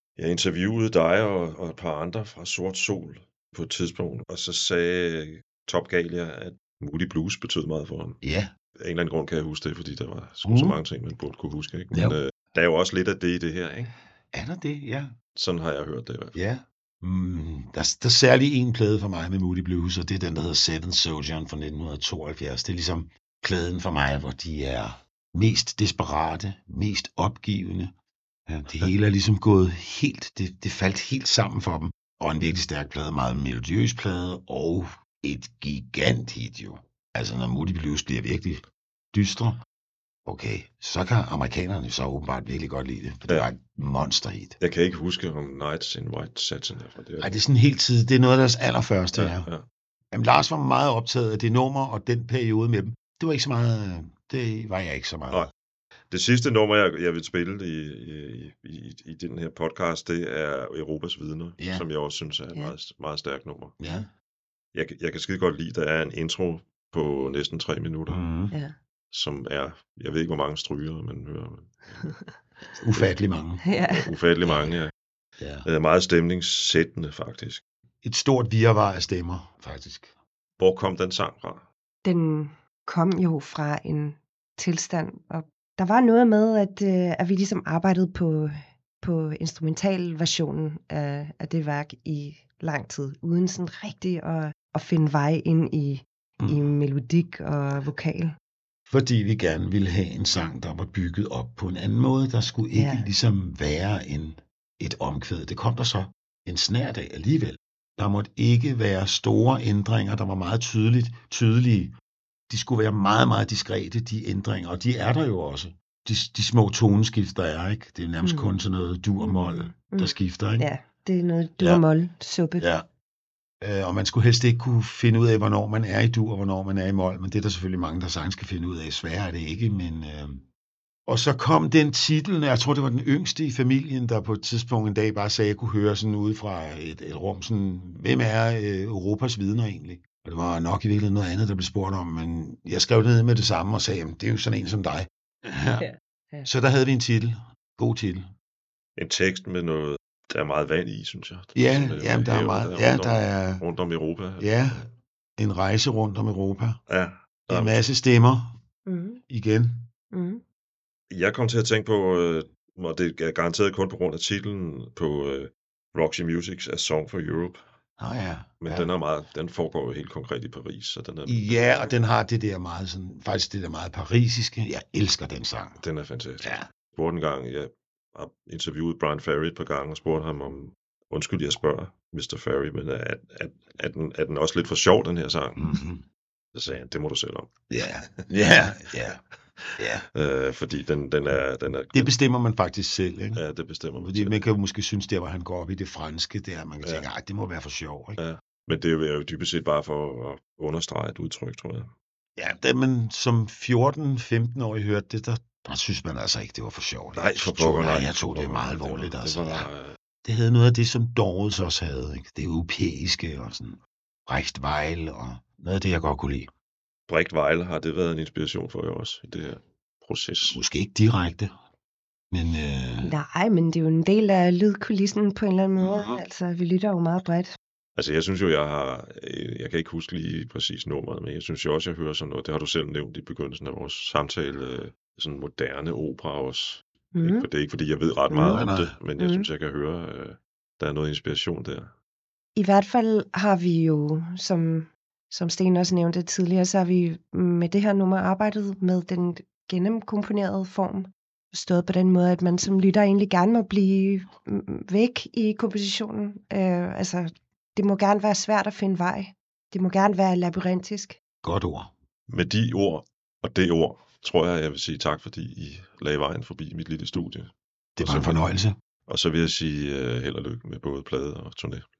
Jeg interviewede dig og, og et par andre fra Sort Sol på et tidspunkt, og så sagde Top Galia, at Moody Blues betød meget for ham. Ja, Af en eller anden grund kan jeg huske det, fordi der var sgu så Mhm. mange ting, man burde kunne huske. Ikke? Jo. Men øh, der er jo også lidt af det i det her, ikke? er der det? Ja. Sådan har jeg hørt det i hvert fald. Ja. Mm, der, der er særlig en plade for mig med Moody Blues, og det er den, der hedder Seven Soldier fra 1972. Det er ligesom pladen for mig, hvor de er mest desperate, mest opgivende. Det hele er ligesom gået helt, det, det faldt helt sammen for dem. Og en virkelig stærk plade, meget melodiøs plade, og et gigant hit jo. Altså når Moody Blues bliver virkelig dystre, okay, så kan amerikanerne så åbenbart virkelig godt lide det, for det Ja. var et monsterhit. Jeg kan ikke huske om Nights in White Satin er fra det. Ej, det er sådan helt tid. Det er noget af deres allerførste, ja. ja, ja. ja. Jamen, Lars var meget optaget af det nummer og den periode med dem. Det var ikke så meget... Det var jeg ikke så meget. Nej. Det sidste nummer, jeg, jeg vil spille i, i, i, i den her podcast, det er Europas Vidner, Ja. som jeg også synes er et Ja. meget, meget stærkt nummer. Ja. Jeg, kan- jeg kan skide godt lide, der er en intro på næsten tre minutter, mm. Ja. som er, jeg ved ikke, hvor mange stryger man hører, men Ufattelig mange. ja. ufattelig mange. Ja. Ja. Det er meget stemningssættende, faktisk. Et stort virvar af stemmer, faktisk. Hvor kom den sang fra? Den kom jo fra en tilstand, og der var noget med, at, øh, at vi ligesom arbejdede på, på instrumentalversionen af, af det værk i lang tid, uden sådan rigtig at, at finde vej ind i, mm. i melodik og vokal. Fordi vi gerne ville have en sang, der var bygget op på en anden måde. Der skulle ikke Ja. ligesom være en, et omkvæd. Det kom der så en snært af alligevel. Der måtte ikke være store ændringer, der var meget tydeligt, tydelige. De skulle være meget, meget diskrete, de ændringer, og de er der jo også. De, de små toneskift, der er, ikke? Det er nærmest Mm. kun sådan noget du og mol, Mm. der skifter, ikke? Ja, det er noget Ja. dur-mol-suppe. Ja. Øh, og man skulle helst ikke kunne finde ud af, hvornår man er i dur, og hvornår man er i mol, men det er der selvfølgelig mange, der sagtens skal finde ud af. Sværere er det ikke, men... Øh... Og så kom den titel, jeg tror, det var den yngste i familien, der på et tidspunkt en dag bare sagde, at jeg kunne høre sådan ude fra et, et rum, sådan, hvem er øh, Europas vidner egentlig? Og det var nok i virkeligheden noget andet, der blev spurgt om, men jeg skrev det ned med det samme og sagde, det er jo sådan en som dig. Ja. Ja. Så der havde vi en titel. God titel. En tekst med noget, der er meget vand i, synes jeg. Ja, Som, øh, jamen, der er meget. Ja, rundt der om- er Rundt om Europa. ja, en rejse rundt om Europa. ja. En masse stemmer Mm. igen. Mm. Jeg kom til at tænke på, øh, og det er garanteret kun på grund af titlen på øh, Roxy Musics A Song for Europe. Nå ja. Men ja. den, er meget, den foregår jo helt konkret i Paris, så den er, Ja, og den har det der meget sådan, faktisk det der meget parisiske. Jeg elsker den sang. den er fantastisk. Ja. Jeg spurgte en gang, jeg har interviewet Brian Ferry et par gange og spurgte ham om, undskyld, jeg spørger Mr. Ferry, men er, er, er, den, er den også lidt for sjov, den her sang? Mm-hmm. Så sagde han, det må du selv om. Ja, ja, ja. Ja. Øh, fordi den, den er, den er, Det bestemmer man faktisk selv, ikke? ja, det bestemmer man Fordi selv. man kan jo måske synes, der hvor han går op i det franske, der man kan Ja. tænke, ej, det må være for sjov, ikke? Ja. Men det er jo dybest set bare for at understrege et udtryk, tror jeg. Ja, da man som 14-15-årig hørte det, der, der synes man altså ikke, det var for sjovt. Nej, for pokker, Nej, nej. jeg tog det meget alvorligt, det altså. var, ja. Det havde noget af det, som Doors også havde, ikke? Det europæiske og sådan Brecht Weil og noget af det, jeg godt kunne lide. Brigt Weil har det været en inspiration for jer også i det her proces. Måske ikke direkte, men øh, Nej, men det er jo en del af lydkulissen på en eller anden måde. Mhm. Altså, vi lytter jo meget bredt. Altså, jeg synes jo, jeg har... øh, Jeg kan ikke huske lige præcis nummeret, men jeg synes jo også, jeg hører sådan noget. Det har du selv nævnt i begyndelsen af vores samtale. øh, Sådan moderne opera også. Mm. Ikke, Mm. for det er ikke, fordi jeg ved ret meget Nej, om det, men jeg Mhm. synes, jeg kan høre, øh, der er noget inspiration der. I hvert fald har vi jo, som, som Sten også nævnte tidligere, så har vi med det her nummer arbejdet med den gennemkomponerede form. Stået på den måde, at man som lytter egentlig gerne må blive mm, væk i kompositionen. Øh, altså, det må gerne være svært at finde vej. Det må gerne være labyrintisk. godt ord. Med de ord og det ord, tror jeg, jeg vil sige tak, fordi I lagde vejen forbi mit lille studie. Det var en fornøjelse. Og så vil jeg sige uh, held og lykke med både plade og turné.